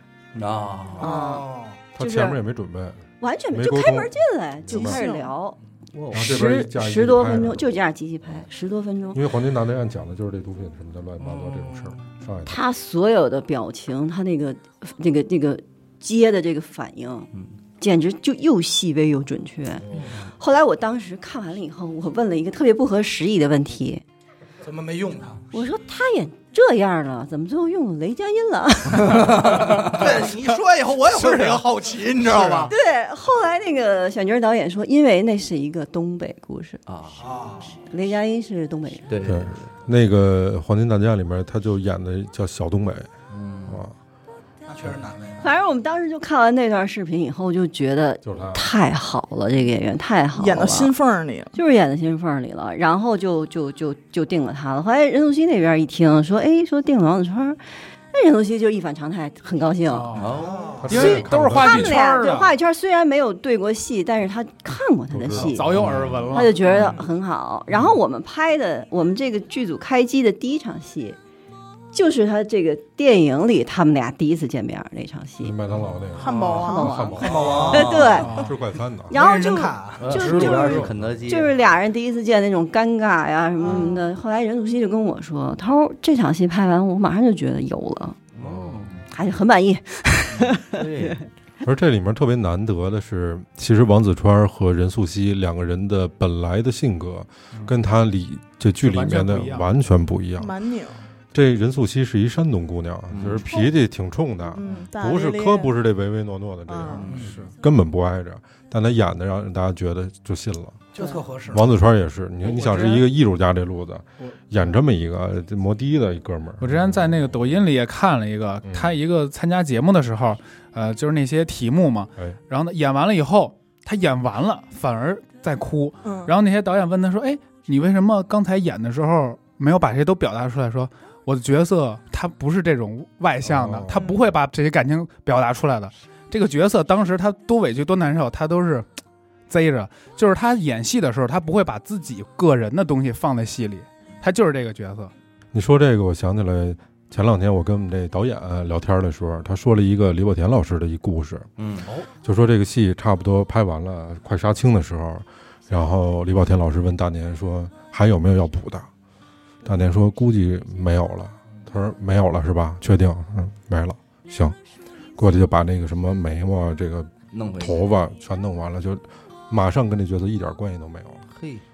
啊，哦，他就是前面也没准备，完全没就沟开通门进来就即开始兴聊，哇然后这边一十架一十起多拍分了钟，就这样集体拍十多分钟。因为黄金大劫案讲的就是这毒品什么的乱七八糟这种事嗯儿，上海滩他所有的表情，他那个那个那个接的这个反应，嗯简直就又细微又准确。后来我当时看完了以后，我问了一个特别不合时宜的问题，怎么没用它？我说他演这样了，怎么最后用雷佳音了？ 啊对，你说以后我也会有这个好奇，你知道吧？ 对，后来那个选角导演说，因为那是一个东北故事，啊，啊，雷佳音是东北人。对对，那个《黄金大劫案》里面，他就演的叫小东北，嗯啊，确实难为。反正我们当时就看完那段视频以后，就觉得就是他。太好了，这个演员太好了，啊演到心缝儿里了。就是演到心缝儿里了。然后就就就就定了他了。后来任素汐那边一听说，哎，说定了王子川，那任素汐就一反常态，很高兴。哦他因谁为也看都是不话出他们剧哦圈俩儿啊对的，话语圈虽然没有对过戏，但是他看过他的戏，早有耳哦闻了。他就觉得很好。然后我们拍的，我们这个剧组开机的第一场戏，就是他这个电影里他们俩第一次见面儿那场戏。麦当劳那个汉堡汉王堡汉王堡，汉堡王 对啊吃快餐的，然后没人就看啊呃就直里边就是哦是肯德基，就是俩人第一嗯次见那种尴尬呀什么什么的。后来任素汐就跟我说：“他说这场戏拍完，我马上就觉得有了，哦嗯，还是很满意。 对 而这里面特别难得的是，其实王子川和任素汐两个人的本来的性格，跟他里这剧里面的完全不一样。蛮拧，这任素汐是一山东姑娘，嗯就是脾气挺冲的，嗯，大不是咧咧可不是这唯唯诺诺的这样，嗯是根本不挨着。但他演的让大家觉得就信了。就特合适。王子川也是，你我你想我是一个艺术家这路子我，演这么一个这摩的的一哥们儿。我之前在那个抖音里也看了一个嗯，他一个参加节目的时候，呃，就是那些题目嘛哎，然后呢演完了以后，他演完了反而在哭，嗯，然后那些导演问他说：“哎，你为什么刚才演的时候没有把这些都表达出来？”说我的角色他不是这种外向的哦，他不会把这些感情表达出来的。这个角色当时他多委屈多难受，他都是贼着，就是他演戏的时候，他不会把自己个人的东西放在戏里，他就是这个角色。你说这个，我想起来前两天我跟我们这导演啊聊天的时候，他说了一个李保田老师的一故事，嗯就说这个戏差不多拍完了，快杀青的时候，然后李保田老师问大年说还有没有要补的，大年说估计没有了，他说没有了是吧？确定？嗯，没了。行，过去就把那个什么眉毛、啊这个弄回去头发全弄完了，就马上跟这角色一点关系都没有了，嘿，